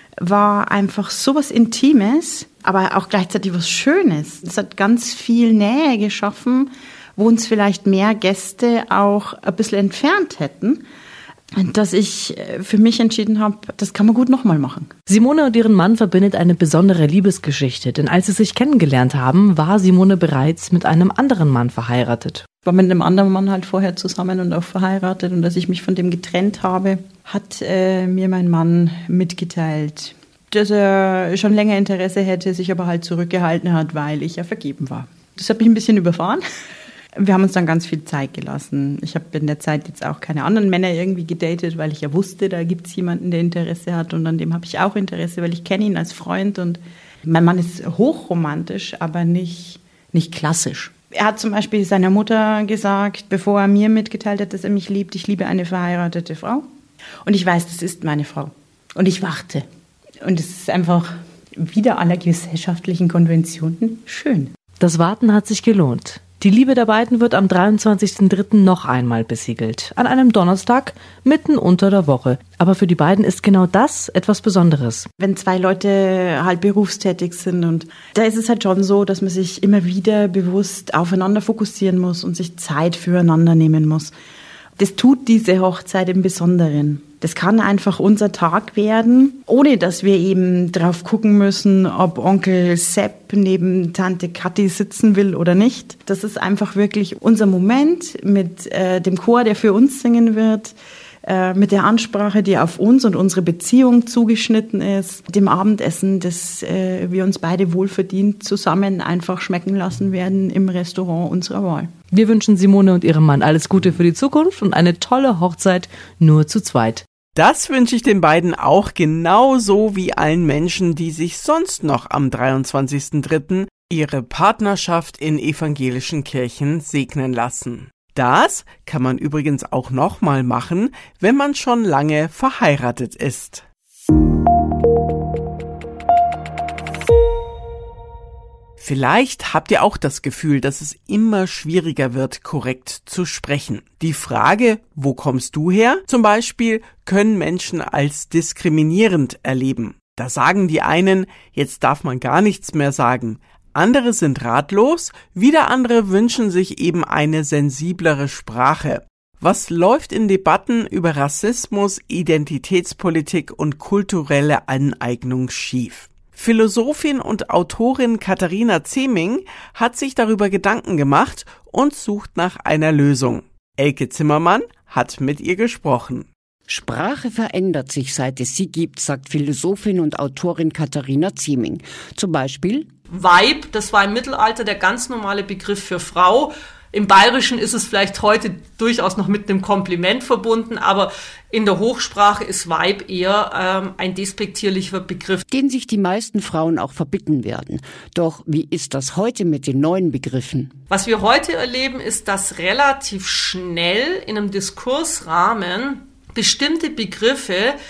war einfach sowas Intimes, aber auch gleichzeitig was Schönes. Es hat ganz viel Nähe geschaffen, wo uns vielleicht mehr Gäste auch ein bisschen entfernt hätten dass ich äh, für mich entschieden habe, das kann man gut nochmal machen. Simone und ihren Mann verbindet eine besondere Liebesgeschichte, denn als sie sich kennengelernt haben, war Simone bereits mit einem anderen Mann verheiratet. War mit einem anderen Mann halt vorher zusammen und auch verheiratet und dass ich mich von dem getrennt habe, hat äh, mir mein Mann mitgeteilt, dass er schon länger Interesse hätte, sich aber halt zurückgehalten hat, weil ich ja vergeben war. Das hat mich ein bisschen überfahren. Wir haben uns dann ganz viel Zeit gelassen. Ich habe in der Zeit jetzt auch keine anderen Männer irgendwie gedatet, weil ich ja wusste, da gibt es jemanden, der Interesse hat und an dem habe ich auch Interesse, weil ich kenne ihn als Freund und mein Mann ist hochromantisch, aber nicht, nicht klassisch. Er hat zum Beispiel seiner Mutter gesagt, bevor er mir mitgeteilt hat, dass er mich liebt, ich liebe eine verheiratete Frau. Und ich weiß, das ist meine Frau. Und ich warte. Und es ist einfach wieder aller gesellschaftlichen Konventionen schön. Das Warten hat sich gelohnt. Die Liebe der beiden wird am 23.03. noch einmal besiegelt. An einem Donnerstag, mitten unter der Woche. Aber für die beiden ist genau das etwas Besonderes. Wenn zwei Leute halt berufstätig sind und da ist es halt schon so, dass man sich immer wieder bewusst aufeinander fokussieren muss und sich Zeit füreinander nehmen muss. Das tut diese Hochzeit im Besonderen. Das kann einfach unser Tag werden, ohne dass wir eben drauf gucken müssen, ob Onkel Sepp neben Tante Kathi sitzen will oder nicht. Das ist einfach wirklich unser Moment mit äh, dem Chor, der für uns singen wird äh, mit der Ansprache, die auf uns und unsere Beziehung zugeschnitten ist, dem Abendessen, das äh, wir uns beide wohlverdient zusammen einfach schmecken lassen werden im Restaurant unserer Wahl. Wir wünschen Simone und ihrem Mann alles Gute für die Zukunft und eine tolle Hochzeit nur zu zweit. Das wünsche ich den beiden auch genauso wie allen Menschen, die sich sonst noch am 23.03. ihre Partnerschaft in evangelischen Kirchen segnen lassen. Das kann man übrigens auch nochmal machen, wenn man schon lange verheiratet ist. Vielleicht habt ihr auch das Gefühl, dass es immer schwieriger wird, korrekt zu sprechen. Die Frage, wo kommst du her, zum Beispiel, können Menschen als diskriminierend erleben. Da sagen die einen, jetzt darf man gar nichts mehr sagen. Andere sind ratlos, wieder andere wünschen sich eben eine sensiblere Sprache. Was läuft in Debatten über Rassismus, Identitätspolitik und kulturelle Aneignung schief? Philosophin und Autorin Katharina Zeming hat sich darüber Gedanken gemacht und sucht nach einer Lösung. Elke Zimmermann hat mit ihr gesprochen. Sprache verändert sich, seit es sie gibt, sagt Philosophin und Autorin Katharina Zieming. Zum Beispiel Weib, das war im Mittelalter der ganz normale Begriff für Frau. Im Bayerischen ist es vielleicht heute durchaus noch mit einem Kompliment verbunden, aber in der Hochsprache ist Weib eher ähm, ein despektierlicher Begriff. Den sich die meisten Frauen auch verbitten werden. Doch wie ist das heute mit den neuen Begriffen? Was wir heute erleben, ist, dass relativ schnell in einem Diskursrahmen bestimmte Begriffe